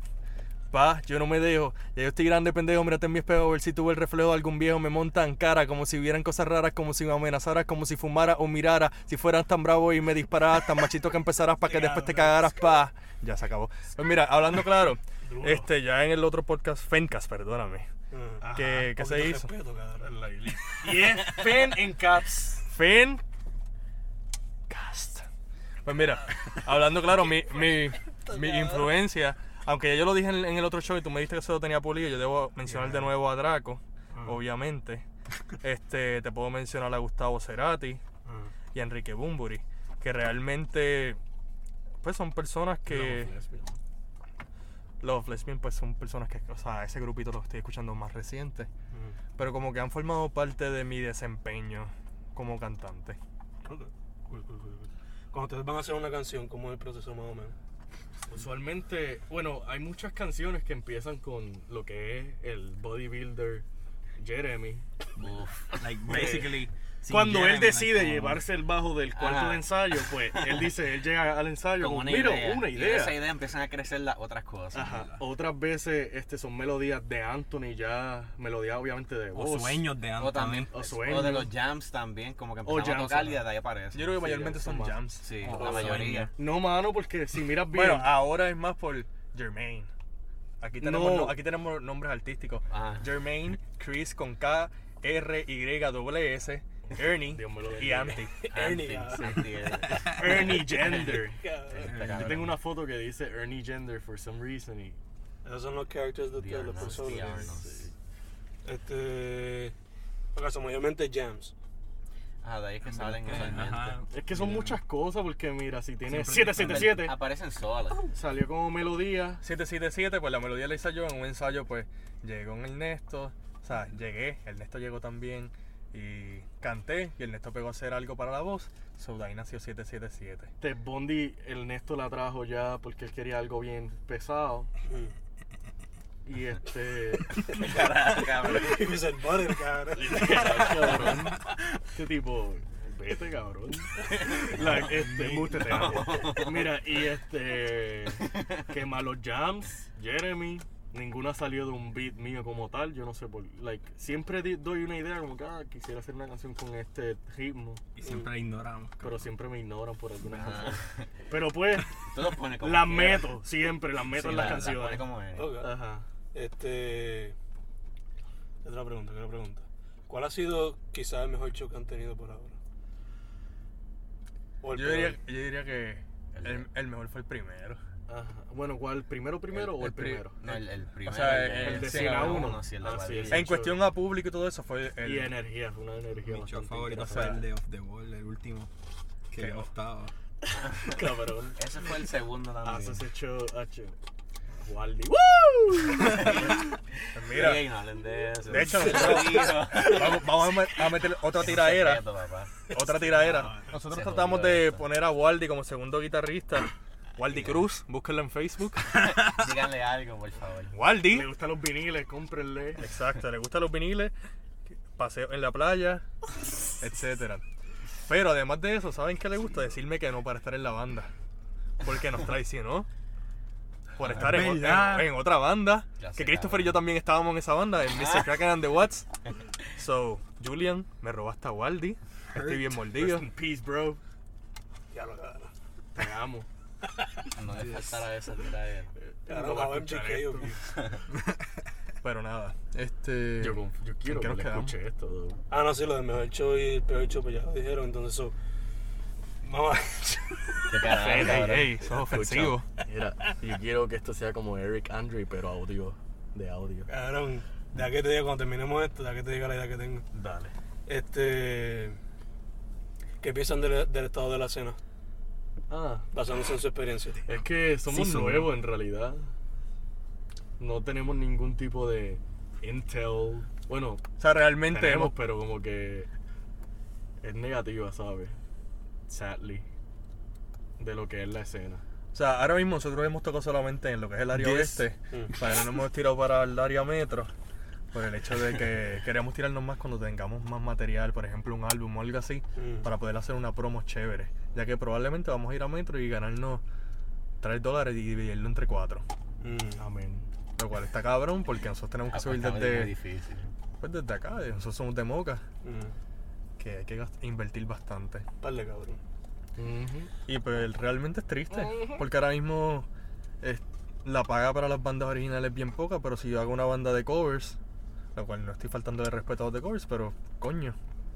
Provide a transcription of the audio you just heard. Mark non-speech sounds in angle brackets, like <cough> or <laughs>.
Pa, yo no me dejo. Ya yo estoy grande, pendejo. Mírate en mi espejo. A ver si tuve el reflejo de algún viejo. Me montan cara. Como si vieran cosas raras. Como si me amenazaras. Como si fumara o mirara. Si fueras tan bravo y me dispararas. Tan machito que empezaras. Para que después te cagaras. Pa. Ya se acabó. Pues mira, hablando claro. Este, ya en el otro podcast. Fencas, perdóname. Ajá, ¿Qué, qué se poquito hizo? respeto, cabrón. Y es pen en caps. Fin. Cast. Pues mira, hablando claro, mi, mi, mi influencia, aunque ya yo lo dije en, en el otro show y tú me dijiste que se lo tenía pulido, yo debo mencionar de nuevo a Draco, obviamente. Este, te puedo mencionar a Gustavo Cerati y a Enrique Bumburi, que realmente pues son personas que los lesbian pues son personas que, o sea, ese grupito lo estoy escuchando más reciente, pero como que han formado parte de mi desempeño como cantante. Ok. Cool, cool, cool, cool. Cuando ustedes van a hacer una canción, ¿cómo es el proceso más o menos? Usualmente, bueno, hay muchas canciones que empiezan con lo que es el bodybuilder Jeremy. Uf. Like, basically. sin Cuando Jeremy, él decide like, como- llevarse el bajo del cuarto Ajá. de ensayo, pues él dice, él llega al ensayo Con como, una "Mira, idea. una Y idea. de esa idea empiezan a crecer las otras cosas. Ajá. Otras veces este, son melodías de Anthony ya, melodías obviamente de voz. O sueños de antes. O también. O O de sueños. los jams también. Como O que empezamos a jams, tocar y de ajá. ahí aparece. Yo creo que mayormente mayormente son son jams. Sí, O la sueños. mayoría. No, mano, porque si miras bien, Bueno, ahora es más por Jermaine. Aquí tenemos, No. Ah. no- aquí tenemos nombres artísticos. Ajá. Jermaine, Chris con K, R, Y, W, S, Ernie Dios me lo y bendiga. Anti. Ah, Ernie, Antes, cabrón. antes. <laughs> Ernie <laughs> Gender. Cabrón. Eh. Yo tengo una foto que dice Ernie Gender for some reason y Esos son los characters de The ustedes, los Arnolds, The personajes. Arnolds. Este. Acá son mayormente jams. Ajá, de ahí es que salen Ajá. usualmente. Es que son Mira. muchas cosas, porque mira, si tienes Siempre 777, Aparecen solas. <laughs> salió como melodía. 777, pues la melodía la hice yo en un ensayo, pues llegó en Ernesto, o sea, llegué, Ernesto llegó también y canté y Ernesto pegó a hacer algo para la voz, so de ahí nació 777. Te Bondi, el Néstor la trajo ya porque él quería algo bien pesado. Y este. <laughs> Cabrón. He was a butter, cabrón. cabrón. <laughs> Este tipo. Vete, <laughs> cabrón. La, este, embústete. Mira, y este. Que malos jams, Jeremy. Ninguna salió de un beat mío como tal. Yo no sé por. Like, siempre di- doy una idea como que ah, quisiera hacer una canción con este ritmo. Y siempre la ignoramos. Pero siempre me ignoran por alguna razón. Pero pues, Tú lo pones Ah. <laughs> como. las quieras. <laughs> meto, siempre, las meto Sí, en las la- la canciones. pones como es. Oh, God. Ajá. Este. Otra pregunta, otra pregunta. ¿Cuál ha sido quizás el mejor show que han tenido por ahora? O el Yo peor. diría, yo diría que el, el mejor fue el primero. Ajá. Bueno, ¿cuál? ¿Primero, primero o el, el pri- primero? No, el, el primero. sea, el, el de sí, cien a cabrón, uno. no, sí, el de Ah, sí, Valdivia. el- En cuestión a público y todo eso fue el... Y energía, fue una energía. Mi show bastante favorito interesante. fue el de Off the Wall, el último. Que Qué yo off. estaba. Cabrón. Ese fue el segundo también. Hace ese show, hacho. Waldi. ¡Woo! Mira, Sí, no hablen de eso. De <laughs> hecho, Eso nosotros- digo. vamos, vamos a me- a meter otra Eso es tiraera. secreto, papá. Otra tiraera. Nosotros Se tratamos jodió de esto. poner a Waldi como segundo guitarrista. Waldi Cruz, búsquenlo en Facebook. Díganle algo, por favor. Waldi. Le gustan los viniles, cómprenle. Exacto, le gustan los viniles, paseo en la playa, etcétera. Pero además de eso, ¿saben qué le gusta? Decirme que no para estar en la banda. Porque nos traicionó. Por estar en, o- en- verdad. en otra banda. Ya sé, Que Christopher y yo cabrón. también estábamos en esa banda, en Mr. Kraken and the Watts. So, Julian, me robaste a Waldi. Estoy bien mordido. Rest in peace, bro. Ya lo cagaron. Te amo. No le faltara esa tiraera. Cagaron No va a a OMG escuchar que yo- Pero nada, este. Yo, conf- yo ¿en quiero qué que nos le quedamos? escuche esto, dude. Ah, no, sí, lo del mejor show y el peor show, pues ya lo dijeron, entonces eso. Mamá. Qué carajo, Ey, ey, cabrón. ey, eso es ofensivo. Mira, yo quiero que esto sea como Eric Andre, pero audio. De audio. <laughs> Cabrón, de que te diga cuando terminemos esto, de que te diga la idea que tengo. Dale. Este. ¿Qué piensan del, del estado de la cena? Ah. Basándose en su experiencia. Es que somos Sí, somos. nuevos en realidad. No tenemos ningún tipo de intel. Bueno, O sea, realmente tenemos, hemos pero como que es negativa, ¿sabes? Sadly. De lo que es la escena. O sea, ahora mismo nosotros hemos tocado solamente en lo que es el área Yes. oeste. Mm. O sea, no nos hemos tirado para el área metro. Por el hecho de que queremos tirarnos más cuando tengamos más material, por ejemplo, un álbum o algo así, Mm. para poder hacer una promo chévere. Ya que probablemente vamos a ir a metro y ganarnos 3 dólares y dividirlo entre 4. Mm. Amén. Lo cual está cabrón porque nosotros tenemos que Ah, subir pues, cabrón, es muy desde, difícil. pues, desde acá. eh, Nosotros somos de Moca, Mm. que hay que gast- invertir bastante. Par de cabrón. Y pues realmente es triste, porque ahora mismo es- la paga para las bandas originales es bien poca, pero si yo hago una banda de covers, lo cual no estoy faltando de respeto a los de covers, pero coño.